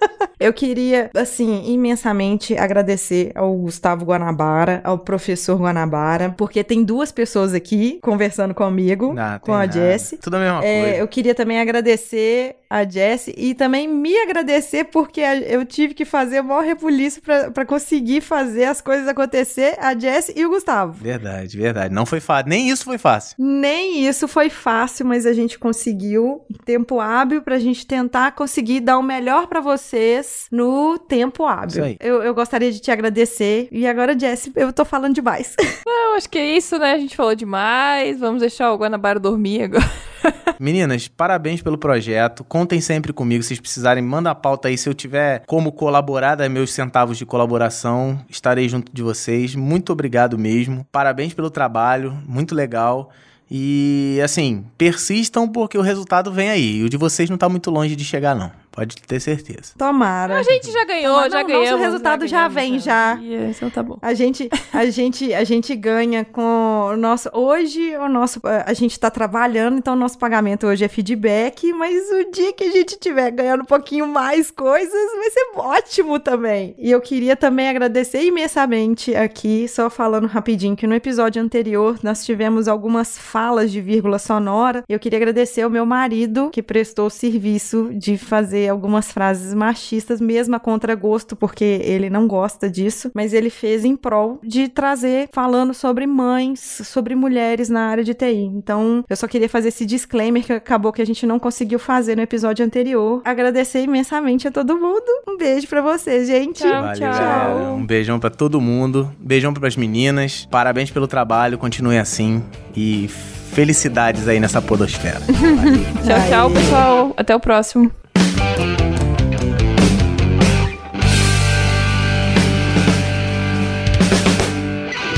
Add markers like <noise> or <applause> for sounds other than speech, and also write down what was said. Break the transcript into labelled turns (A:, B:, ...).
A: Eu queria, assim, imensamente agradecer ao Gustavo Guanabara, ao professor Guanabara, porque tem duas pessoas aqui conversando comigo,
B: Não,
A: com
B: tem
A: a
B: nada.
A: Jessie.
B: Tudo a mesma
A: É,
B: coisa.
A: eu queria também agradecer a Jessie e também me agradecer porque eu tive que fazer o maior rebuliço pra, pra conseguir fazer as coisas acontecer, a Jessie e o Gustavo.
B: Verdade, verdade. Não foi fácil. Nem isso foi fácil.
A: Nem isso foi fácil, mas a gente conseguiu tempo hábil pra gente tentar conseguir dar o melhor pra vocês no tempo
B: Isso
A: hábil.
B: aí.
A: Eu, eu gostaria de te agradecer. E agora, Jessie, eu tô falando demais.
C: Eu acho que é isso, né? A gente falou demais. Vamos deixar o Guanabara dormir agora. <laughs> <laughs>
B: Meninas, parabéns pelo projeto. Contem sempre comigo. Se vocês precisarem, manda a pauta aí. Se eu tiver como colaborar, dar meus centavos de colaboração, estarei junto de vocês. Muito obrigado mesmo. Parabéns pelo trabalho. Muito legal. E assim, persistam porque o resultado vem aí. E o de vocês não tá muito longe de chegar, não. Pode ter certeza.
A: Tomara.
C: A gente já ganhou,
A: Mas
C: já
A: não, nosso
C: ganhamos.
A: resultado já
C: ganhamos,
A: vem, já.
C: E, Então tá bom.
A: A gente, a gente, a gente ganha com o nosso. Hoje o nosso, a gente tá trabalhando, então o nosso pagamento hoje é feedback, mas o dia que a gente tiver ganhando um pouquinho mais coisas, vai ser ótimo também. E eu queria também agradecer imensamente aqui, só falando rapidinho que no episódio anterior nós tivemos algumas falas de vírgula sonora. Eu queria agradecer ao meu marido que prestou o serviço de fazer fazer algumas frases machistas, mesmo a contragosto, porque ele não gosta disso, mas ele fez em prol de trazer falando sobre mães, sobre mulheres na área de TI. Então, eu só queria fazer esse disclaimer que acabou que a gente não conseguiu fazer no episódio anterior. Agradecer imensamente a todo mundo. Um beijo pra vocês, gente.
C: Tchau,
B: Valeu,
C: tchau.
B: galera. Um beijão pra todo mundo. Beijão pras meninas. Parabéns pelo trabalho. Continue assim. E felicidades aí nessa podosfera. <laughs>
C: Tchau, tchau, pessoal. Até o próximo.